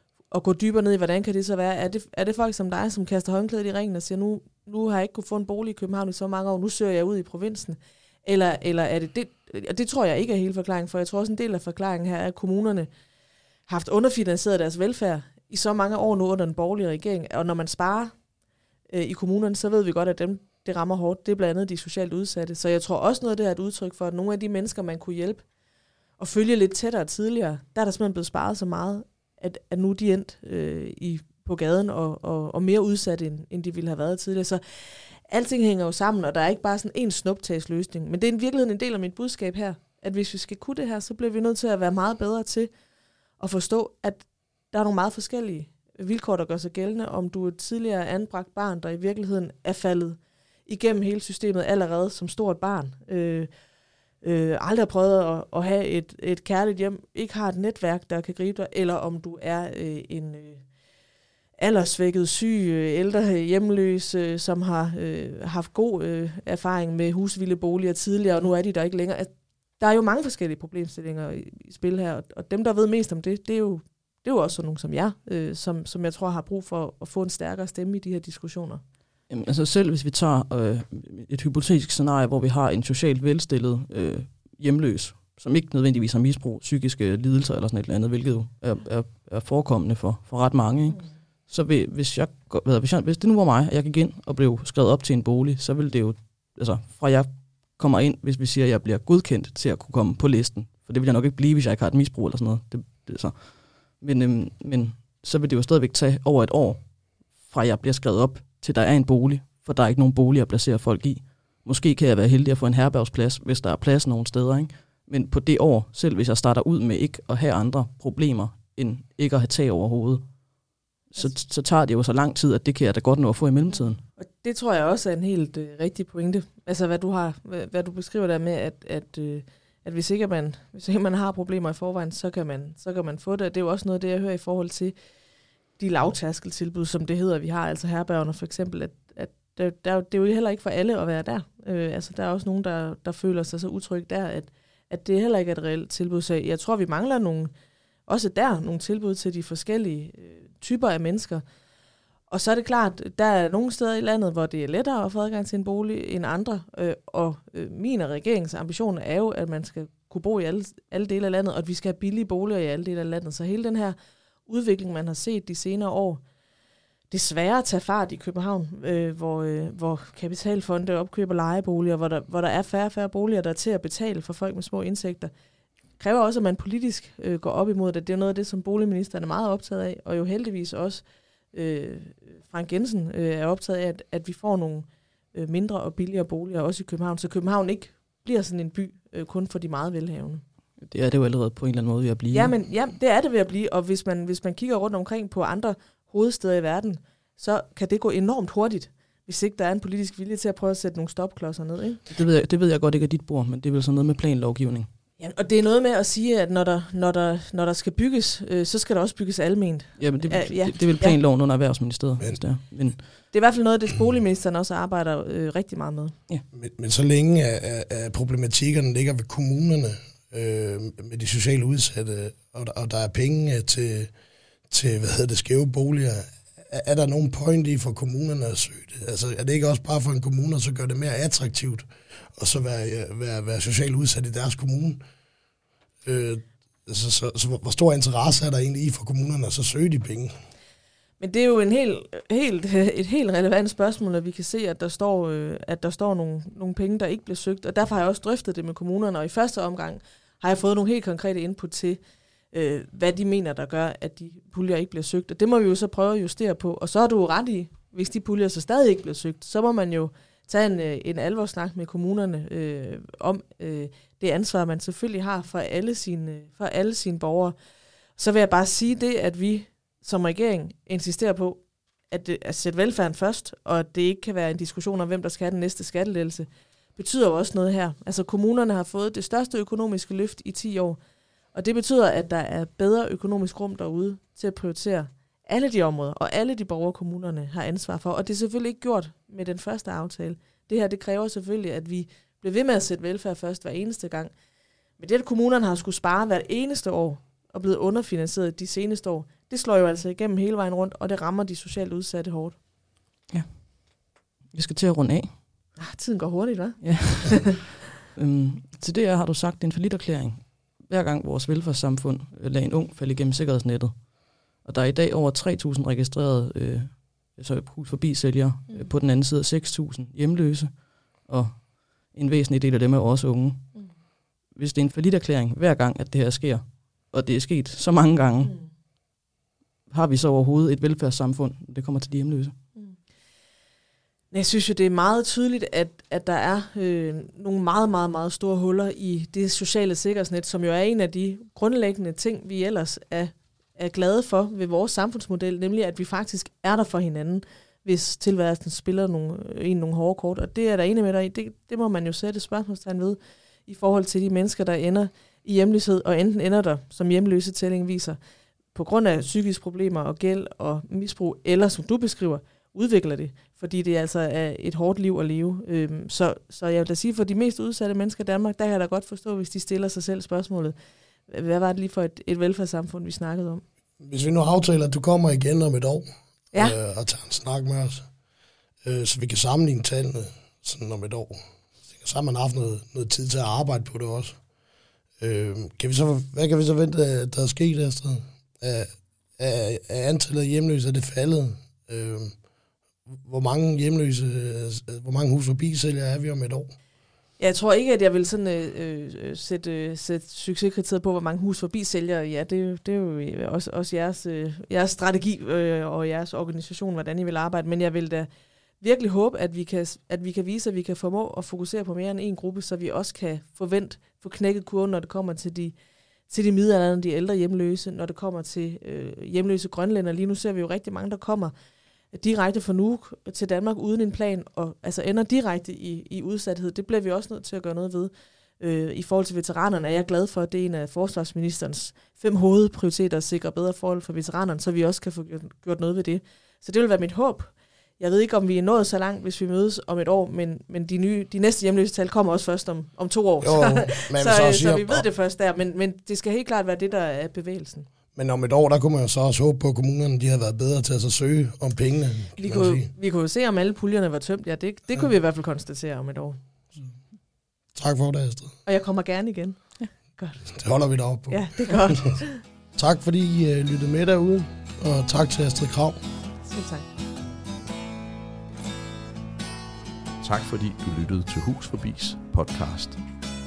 at gå dybere ned i, hvordan kan det så være? Er det, er det folk som dig, som kaster håndklædet i ringen og siger, nu, nu har jeg ikke kunnet få en bolig i København i så mange år, nu søger jeg ud i provinsen? Eller, eller er det det, og det tror jeg ikke er hele forklaringen, for jeg tror også en del af forklaringen her er, at kommunerne har haft underfinansieret deres velfærd i så mange år nu under den borgerlige regering, og når man sparer øh, i kommunerne, så ved vi godt, at dem, det rammer hårdt, det er blandt andet de socialt udsatte. Så jeg tror også noget af det er et udtryk for, at nogle af de mennesker, man kunne hjælpe og følge lidt tættere tidligere, der er der simpelthen blevet sparet så meget, at, at nu er de endt øh, i, på gaden og, og, og mere udsatte, end, end de ville have været tidligere. Så alting hænger jo sammen, og der er ikke bare sådan en snuptagsløsning. Men det er i virkeligheden en del af mit budskab her, at hvis vi skal kunne det her, så bliver vi nødt til at være meget bedre til at forstå, at der er nogle meget forskellige vilkår, der gør sig gældende, om du er et tidligere anbragt barn, der i virkeligheden er faldet igennem hele systemet allerede som stort barn, øh, øh, aldrig har prøvet at, at have et, et kærligt hjem, ikke har et netværk, der kan gribe dig, eller om du er øh, en øh, aldersvækket, syg, øh, ældre hjemløs, øh, som har øh, haft god øh, erfaring med husvilde boliger tidligere, og nu er de der ikke længere. Der er jo mange forskellige problemstillinger i, i spil her, og, og dem, der ved mest om det, det er jo, det er jo også sådan nogen som jeg, øh, som, som jeg tror har brug for at få en stærkere stemme i de her diskussioner. Jamen, altså selv hvis vi tager øh, et hypotetisk scenarie, hvor vi har en socialt velstillet øh, hjemløs, som ikke nødvendigvis har misbrug, psykiske lidelser eller sådan et eller andet, hvilket jo er, er, er forekommende for, for ret mange, ikke? Mm så vil, hvis, jeg, hvad, hvis, jeg, hvis det nu var mig, og jeg gik ind og blev skrevet op til en bolig, så ville det jo, altså fra jeg kommer ind, hvis vi siger, at jeg bliver godkendt til at kunne komme på listen, for det vil jeg nok ikke blive, hvis jeg ikke har et misbrug eller sådan noget. Det, det så. Men, øhm, men så vil det jo stadigvæk tage over et år, fra jeg bliver skrevet op, til der er en bolig, for der er ikke nogen bolig at placere folk i. Måske kan jeg være heldig at få en herbergsplads, hvis der er plads nogle steder. Ikke? Men på det år, selv hvis jeg starter ud med ikke at have andre problemer, end ikke at have tag over hovedet, så, så tager det jo så lang tid, at det kan jeg da godt nå at få i mellemtiden. Og det tror jeg også er en helt øh, rigtig pointe. Altså hvad du har, hvad, hvad du beskriver der med, at, at, øh, at hvis, ikke man, hvis ikke man har problemer i forvejen, så kan, man, så kan man få det. Det er jo også noget af det, jeg hører i forhold til de lavtaskeltilbud, som det hedder, vi har, altså herbergerne for eksempel, at, at der, der, det er jo heller ikke for alle at være der. Øh, altså der er også nogen, der, der føler sig så utrygt der, at, at det heller ikke er et reelt tilbud. Så jeg tror, vi mangler nogle, også der nogle tilbud til de forskellige øh, typer af mennesker. Og så er det klart, der er nogle steder i landet, hvor det er lettere at få adgang til en bolig end andre. Øh, og øh, min og regeringens ambition er jo, at man skal kunne bo i alle, alle dele af landet, og at vi skal have billige boliger i alle dele af landet. Så hele den her udvikling, man har set de senere år, desværre tager fart i København, øh, hvor, øh, hvor kapitalfonde opkøber lejeboliger, hvor der, hvor der er færre og færre boliger, der er til at betale for folk med små indtægter, kræver også, at man politisk øh, går op imod det. Det er noget af det, som boligministeren er meget optaget af, og jo heldigvis også øh, Frank Jensen øh, er optaget af, at, at vi får nogle øh, mindre og billigere boliger også i København, så København ikke bliver sådan en by øh, kun for de meget velhavende. Det er det jo allerede på en eller anden måde ved at blive. Ja, men ja, det er det ved at blive, og hvis man, hvis man kigger rundt omkring på andre hovedsteder i verden, så kan det gå enormt hurtigt, hvis ikke der er en politisk vilje til at prøve at sætte nogle stopklodser ned. Ikke? Det, ved jeg, det ved jeg godt ikke er dit bord, men det er vel sådan noget med planlovgivning. Ja, og det er noget med at sige, at når der, når der, når der skal bygges, øh, så skal der også bygges alment. Ja, men det, ja. det, det er vel planloven ja. under Erhvervsministeriet. Men, det er. Men, det er i hvert fald noget af det, boligministeren også arbejder øh, rigtig meget med. Ja. Men, men så længe at, at problematikkerne ligger ved kommunerne, øh, med de sociale udsatte, og, og der er penge til, til hvad hedder det, skæve boliger, er, der nogen point i for kommunerne at søge det? Altså, er det ikke også bare for en kommune, at så gør det mere attraktivt, og så være, være, være socialt udsat i deres kommune? Øh, altså, så, så, så, hvor stor interesse er der egentlig i for kommunerne at så søge de penge? Men det er jo en helt, helt, et helt relevant spørgsmål, at vi kan se, at der står, øh, at der står nogle, nogle penge, der ikke bliver søgt. Og derfor har jeg også drøftet det med kommunerne, og i første omgang har jeg fået nogle helt konkrete input til, øh, hvad de mener, der gør, at de puljer ikke bliver søgt. Og det må vi jo så prøve at justere på. Og så er du ret i, hvis de puljer så stadig ikke bliver søgt, så må man jo tage en, øh, en alvorsnak med kommunerne øh, om øh, det ansvar, man selvfølgelig har for alle sine, øh, for alle sine borgere. Så vil jeg bare sige det, at vi som regering insisterer på, at, det, at sætte velfærden først, og at det ikke kan være en diskussion om, hvem der skal have den næste skattelettelse, betyder jo også noget her. Altså kommunerne har fået det største økonomiske løft i 10 år, og det betyder, at der er bedre økonomisk rum derude til at prioritere alle de områder, og alle de borgere, kommunerne har ansvar for. Og det er selvfølgelig ikke gjort med den første aftale. Det her, det kræver selvfølgelig, at vi bliver ved med at sætte velfærd først hver eneste gang. Men det, at kommunerne har skulle spare hvert eneste år, og blevet underfinansieret de seneste år, det slår jo altså igennem hele vejen rundt, og det rammer de socialt udsatte hårdt. Vi skal til at runde af. Ah, tiden går hurtigt, hva'? Ja. øhm, til det her har du sagt, det er en forlitterklæring. Hver gang vores velfærdssamfund øh, lader en ung falde igennem sikkerhedsnettet. Og der er i dag over 3.000 registrerede øh, altså hus forbi sælgere. Mm. Mm. På den anden side 6.000 hjemløse. Og en væsentlig del af dem er også unge. Mm. Hvis det er en forlitterklæring hver gang, at det her sker, og det er sket så mange gange, Mm. har vi så overhovedet et velfærdssamfund, det kommer til de hjemløse? Jeg synes jo, det er meget tydeligt, at, at der er øh, nogle meget, meget, meget store huller i det sociale sikkerhedsnet, som jo er en af de grundlæggende ting, vi ellers er, er glade for ved vores samfundsmodel, nemlig at vi faktisk er der for hinanden, hvis tilværelsen spiller nogle, øh, en nogle hårde kort. Og det er der enig med dig i. Det, det må man jo sætte spørgsmålstegn ved i forhold til de mennesker, der ender i hjemløshed, og enten ender der, som hjemløse tælling viser, på grund af psykiske problemer og gæld og misbrug, eller som du beskriver, udvikler det, fordi det altså er et hårdt liv at leve. Øhm, så, så jeg vil da sige, for de mest udsatte mennesker i Danmark, der kan jeg da godt forstå, hvis de stiller sig selv spørgsmålet, hvad var det lige for et, et velfærdssamfund, vi snakkede om? Hvis vi nu aftaler, at du kommer igen om et år Ja. øh, og tager en snak med os, øh, så vi kan sammenligne tallene sådan om et år. Så har man haft noget, noget tid til at arbejde på det også. Øh, kan vi så, hvad kan vi så vente, der er sket, Astrid? Er, er, er antallet af hjemløse, er det faldet? Øh, hvor mange hjemløse, øh, hvor mange hus forbi sælger er vi om et år? Jeg tror ikke, at jeg vil sådan, øh, øh, sætte, øh, sætte succeskriteriet på, hvor mange hus forbi sælger. Ja, det, det er jo øh, også, også jeres, øh, jeres strategi øh, og jeres organisation, hvordan I vil arbejde. Men jeg vil da virkelig håbe, at vi, kan, at vi kan vise, at vi kan formå at fokusere på mere end en gruppe, så vi også kan forvente, få knækket kurven, når det kommer til de, til de middelalderne, de ældre hjemløse, når det kommer til øh, hjemløse grønlænder. Lige nu ser vi jo rigtig mange, der kommer direkte fra Nuuk til Danmark uden en plan, og altså ender direkte i, i udsathed. Det bliver vi også nødt til at gøre noget ved. Øh, I forhold til veteranerne er jeg glad for, at det er en af forsvarsministerens fem hovedprioriteter at sikre bedre forhold for veteranerne, så vi også kan få gjort, noget ved det. Så det vil være mit håb. Jeg ved ikke, om vi er nået så langt, hvis vi mødes om et år, men, men de, nye, de næste hjemløse tal kommer også først om, om to år. Jo, så, så, så, siger, så vi ved det først der, men, men det skal helt klart være det, der er bevægelsen. Men om et år, der kunne man jo så også håbe på, at kommunerne de har været bedre til at så søge om pengene. kan Vi kunne, sige. vi kunne jo se, om alle puljerne var tømt. Ja, det, det Ja. kunne vi i hvert fald konstatere om et år. Tak for det, Astrid. Og jeg kommer gerne igen. Det holder vi da op på. Ja, det er godt. Tak fordi I uh, lyttede med derude, og tak til Astrid Krav. Selv tak. Tak fordi du lyttede til Hus Forbis podcast.